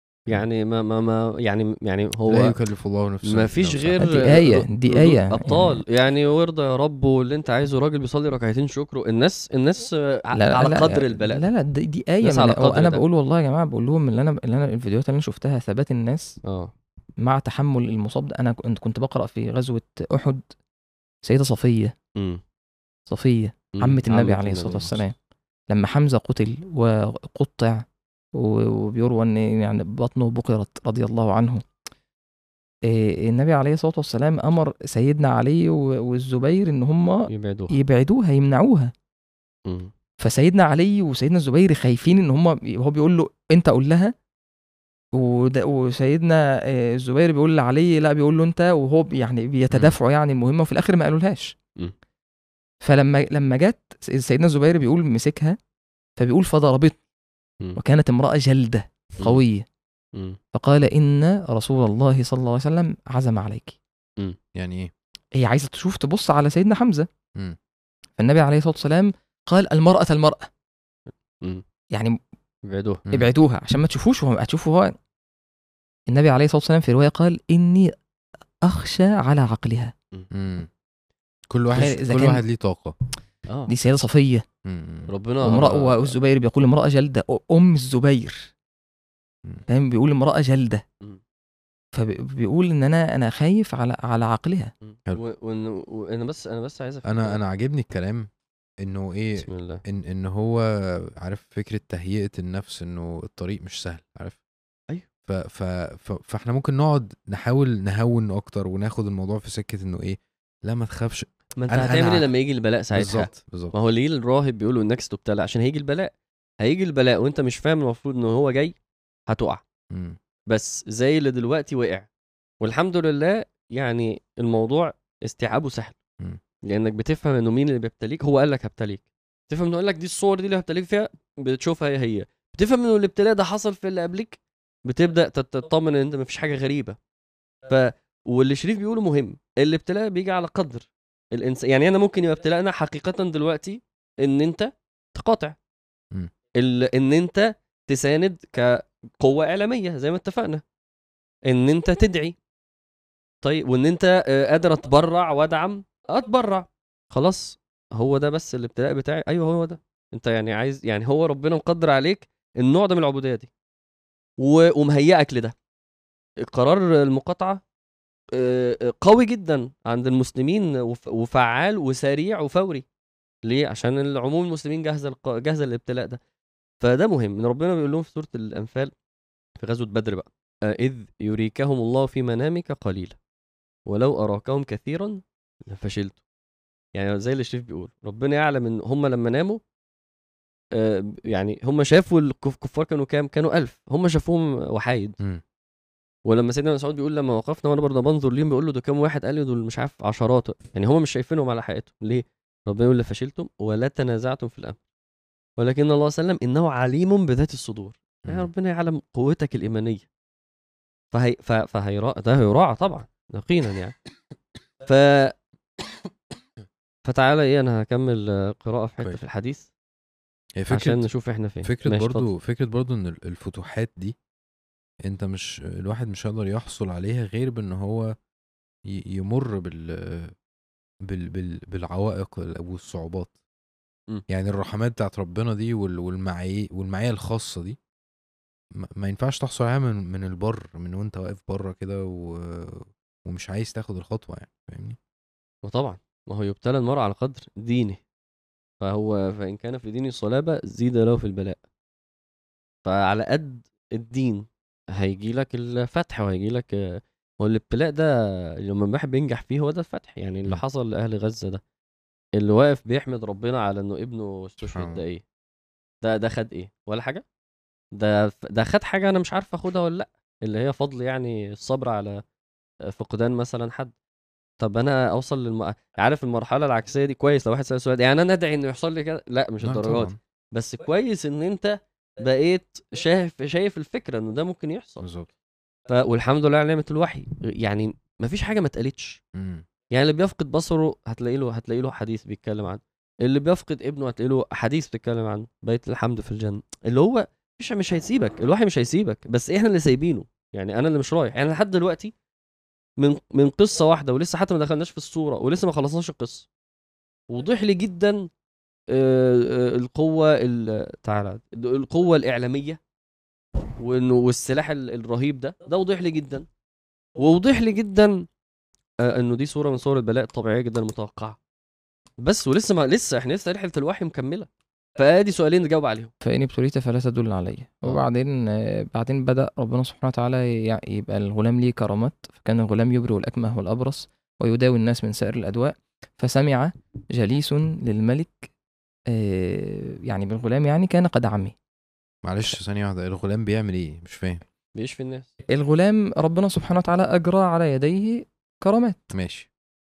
يعني ما ما ما يعني يعني لا هو يكلف الله نفسا ما فيش. غير دي آية، دي آية. أبطال يعني وارضى يا رب واللي أنت عايزه راجل بيصلي ركعتين شكر الناس الناس لا على لا قدر لا البلاء لا لا دي, دي آية من على قدر أنا ده. بقول والله يا جماعة بقول لهم اللي أنا اللي أنا الفيديوهات اللي أنا شفتها ثبات الناس آه مع تحمل المصاب ده أنا كنت بقرأ في غزوة أحد سيدة صفية امم صفية أمم. عمة النبي عليه النبي. والسلام لما حمزة قتل وقطع وبيروى إن يعني بطنه بقرت رضي الله عنه إيه، النبي عليه الصلاة والسلام أمر سيدنا علي والزبير إن هم يبعدوها يبعدوها يمنعوها أمم. فسيدنا علي وسيدنا الزبير خايفين إن هم هو بيقول له أنت قول لها وده وسيدنا آه، الزبير بيقول لعلي لا بيقول له أنت وهو يعني بيتدافعوا يعني المهمة وفي الآخر ما قالولهاش. فلما لما جت سيدنا الزبير بيقول مسكها فبيقول فضربتني مم. وكانت امرأة جلدة قوية. فقال إن رسول الله صلى الله عليه وسلم عزم عليك يعني إيه هي عايزة تشوف تبص على سيدنا حمزة. فالنبي عليه الصلاة والسلام قال المرأة المرأة. يعني يبعدوها مم. ابعدوها. عشان ما تشوفوش هتشوفوا هو النبي عليه الصلاة والسلام في رواية قال إني أخشى على عقلها. مم. كل واحد كل واحد ليه طاقة. آه. دي سيدة صفية. مم. ربنا وامراه والزبير بيقول امراه جلدة. أم الزبير. فاهم؟ بيقول امراه جلدة. مم. فبيقول إن أنا أنا خايف على على عقلها. وأنا بس أنا بس عايز. أنا أنا عاجبني الكلام إنه إيه بسم الله. إن إن هو عارف فكرة تهيئة النفس إنه الطريق مش سهل عارف؟ أيوه. ف ف ف فإحنا ممكن نقعد نحاول نهون أكتر وناخد الموضوع في سكة إنه إيه لا ما تخافش. ما أنت هتعمل إيه لما يجي البلاء ساعتها؟ بالظبط بالظبط. ما هو ليه الراهب بيقولوا انك تبتلى عشان هيجي البلاء. هيجي البلاء وأنت مش فاهم المفروض إن هو جاي هتقع. مم. بس زي اللي دلوقتي وقع. والحمد لله يعني الموضوع استيعابه سهل. مم. لأنك بتفهم إنه مين اللي بيبتليك؟ هو قال لك هبتليك. تفهم إنه قال لك دي الصور دي اللي هبتليك فيها؟ بتشوفها هي هي. بتفهم إنه الابتلاء ده حصل في اللي قبلك بتبدأ تطمن إن أنت مفيش حاجة غريبة. ف واللي شريف بيقوله مهم. الابتلاء بيجي على قدر. الانسان يعني أنا ممكن يبقى ابتلاءنا حقيقه دلوقتي إن أنت تقاطع. ال... إن أنت تساند كقوة إعلامية زي ما اتفقنا. إن أنت تدعي. طيب وإن أنت آه، قادر أتبرع وأدعم اتبرع خلاص هو ده بس الابتلاء بتاعي. أيوه هو ده. أنت يعني عايز يعني هو ربنا مقدر عليك النوع ده من العبودية دي. ومهيئك لده. قرار المقاطعة قوي جدا عند المسلمين وف- وفعال وسريع وفوري. ليه؟ عشان العموم المسلمين جاهزة جاهزة للابتلاء ده. فده مهم. إن ربنا بيقول لهم في سورة الأنفال في غزوة بدر بقى اذ يريكهم الله في منامك قليلا ولو أراكهم كثيرا لفشلتم يعني زي اللي الشريف بيقول ربنا يعلم إن هم لما ناموا آه، يعني هم شافوا الكفار كانوا كام؟ كانوا ألف. هم شافوهم وحايد. مم. ولما سيدنا مسعود بيقول لما وقفنا وأنا برضه بنظر ليهم بيقول له ده كام واحد؟ قال لي دول مش عارف عشرات. يعني هم مش شايفينهم على حقيقتهم. ليه؟ ربنا يقول لفشلتم ولا تنازعتم في الأمر. ولكن الله سلم إنه عليم بذات الصدور. يعني. ربنا يعلم قوتك الإيمانية. فهي ف... فهيراعى ده هيراعى طبعا يقينا يعني. ف فتعالى إيه أنا هكمل قراءة في حتة. في الحديث هي عشان فكره نشوف إحنا فين فكرة ماشي، برضو اتفضل. فكرة برضو إن ال- الفتوحات دي أنت مش الواحد مش هيقدر يحصل عليها غير بإن هو يمر بال بال بال بالعوائق والصعوبات م. يعني الرحمات بتاعت ربنا دي وال- والمعايير والمعايير الخاصة دي ما ما ينفعش تحصل عليها من من البر من وأنت واقف برة كده و... ومش عايز تاخد الخطوة يعني فاهمني وطبعا ما هو يبتلى المرء على قدر دينه. فهو فإن كان في دينه صلابة زيد له في البلاء. فعلى قد الدين هيجي لك الفتح وهيجي لك هو الابتلاء ده لما الواحد بينجح فيه هو ده الفتح يعني اللي م. حصل لأهل غزة ده. اللي واقف بيحمد ربنا على إنه ابنه استشهد ده. إيه؟ ده ده خد إيه؟ ولا حاجة؟ ده ده خد حاجة أنا مش عارف آخدها ولا لأ. اللي هي فضل يعني الصبر على فقدان مثلا حد. طب أنا أوصل للم... عارف المرحلة العكسية دي كويس لو واحد سأل سؤال يعني أنا أدعي إنه يحصل لي كده؟ لأ مش لا الدرجات. بس كويس. إن أنت بقيت شايف شايف الفكرة إنه ده ممكن يحصل. بالظبط ف... والحمد لله على نعمة الوحي. يعني ما فيش حاجة ما اتقالتش. مم. يعني اللي بيفقد بصره هتلاقي له هتلاقي له حديث بيتكلم عنه. اللي بيفقد ابنه هتلاقي له حديث بيتكلم عنه. بيت الحمد في الجنة. اللي هو مش مش هيسيبك الوحي مش هيسيبك. بس إحنا اللي سايبينه. يعني أنا اللي مش رايح. يعني لحد دلوقتي من من قصة واحدة ولسه حتى ما دخلناش في الصورة ولسه ما خلصناش القصة. وضح لي جدا القوة ال- تعالى القوة الإعلامية وإنه والسلاح ال- الرهيب ده. ده وضح لي جدا. ووضح لي جدا إنه دي صورة من صور البلاء الطبيعية جدا المتوقعه بس ولسه ما لسه إحنا لسه رحلة الوحي مكملة. فادي سؤالين نجاوب عليهم. فإن ابتليت فلا تدل علي آه. وبعدين آه، بعدين بدأ ربنا سبحانه وتعالى يبقى الغلام ليه كرامات. فكان الغلام يبرئ الأكمه والأبرص ويداوي الناس من سائر الأدواء. فسمع جليس للملك آه، يعني بالغلام يعني كان قد عمي. معلش ثانية واحدة. الغلام بيعمل إيه؟ مش فاهم. بيشفي الناس. الغلام ربنا سبحانه وتعالى أجرى على يديه كرامات. ماشي.